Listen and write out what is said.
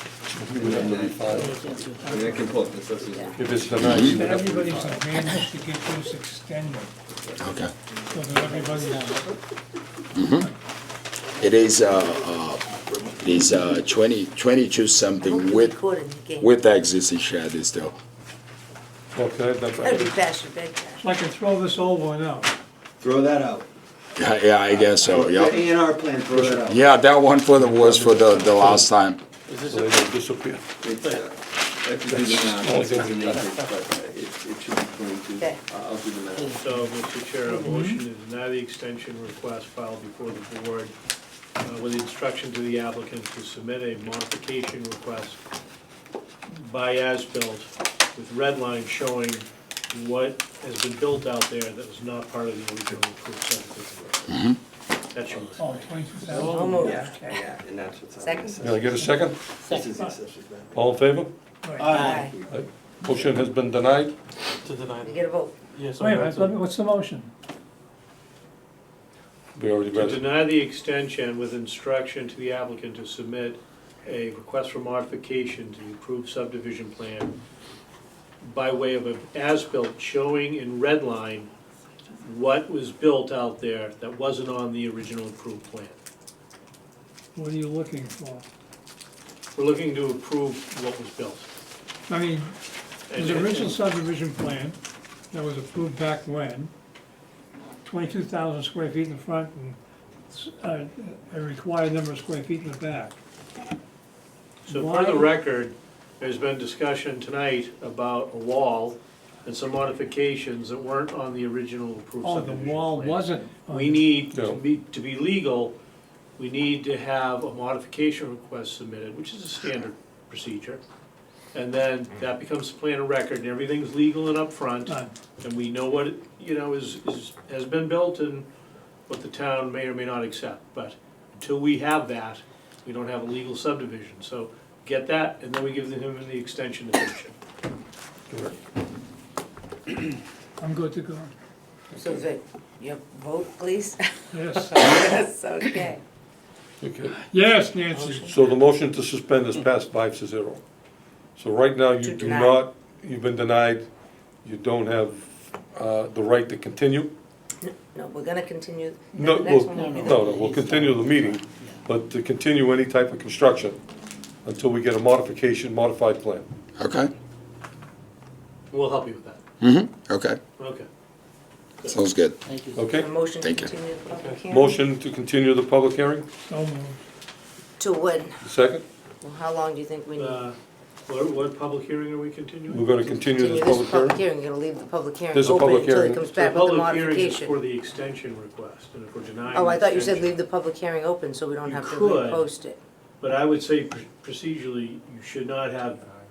I mean, I can pull up the assessor's. If it's denied, you would have to Everybody's refile. advantage to get those extended, Okay. so that everybody's, It is, uh, uh, it is uh, twenty, twenty-two something with, with the existing shed is still. Okay, that's, That'd be right. faster, big faster. so I can throw this old one out. Throw that out. Yeah, yeah, I guess so, The Oh, yeah. A and R plan, throw that out. Yeah, that one for the, was for the, the last time. so they will disappear. It's, uh, I have to do the math, it's in the acres, but uh, it, it should be twenty-two. Okay. I'll I'll do the math. so, Mr. Chair, Mm-hmm. a motion to deny the extension request filed before the board uh, with instruction to the applicant to submit a modification request by as-built with red lines showing what has been built out there that was not part of the original approved subdivision. That's your motion. Oh, twenty-two thousand. Almost. Yeah, yeah, and that's what's on the Oh, Second. Can I assessor's. get a second? This is the assessor's map. All in favor? Aye. Aye. Motion has been denied. To deny, You get a vote. yes. Wait a minute, let me- what's the motion? We already To read it. deny the extension with instruction to the applicant to submit a request for modification to the approved subdivision plan by way of an as-built showing in red line what was built out there that wasn't on the original approved plan. What are you looking for? We're looking to approve what was built. I mean, And- there's an original subdivision plan that was approved back when, twenty-two thousand square feet in the front and uh, a required number of square feet in the back. So for the Why- record, there's been discussion tonight about a wall and some modifications that weren't on the original approved Oh, the subdivision plan. wall wasn't. on We need, to No. be, to be legal, we need to have a modification request submitted, which is a standard procedure. And then that becomes the plan of record, and everything's legal and upfront, done. and we know what, it, you know, is, is, has been built and what the town may or may not accept. But until we have that, we don't have a legal subdivision, so get that, and then we give him the extension to finish it. Correct. I'm good to go. So is it, your vote, please? Yes, Yes, okay. Okay. yes, Nancy. So the motion to suspend is passed five to zero. So right now, To you do deny. not, you've been denied, you don't have uh, the right to continue. No, we're gonna continue. No, The next we'll, one will be the- no, no, we'll continue the meeting, but to continue any type of construction until we get a modification, modified plan. Okay, We'll help you with that, mm-hmm, okay, okay. sounds good. Thank you. Okay? A motion to Thank you. continue the public hearing. Motion to continue the public hearing, So moved. To when? second. Well, how long do you think we need? Uh, What, what public hearing are we continuing? We're gonna continue this Continue this public public hearing. hearing, you're gonna leave the public hearing There's a open public until he hearing. comes The back with the public hearing is for modification. the extension request, and if we're denying. Oh, I the thought you said extension- leave the public hearing open, so we don't You have to could. repost it. But I would say pr- procedurally, you should not have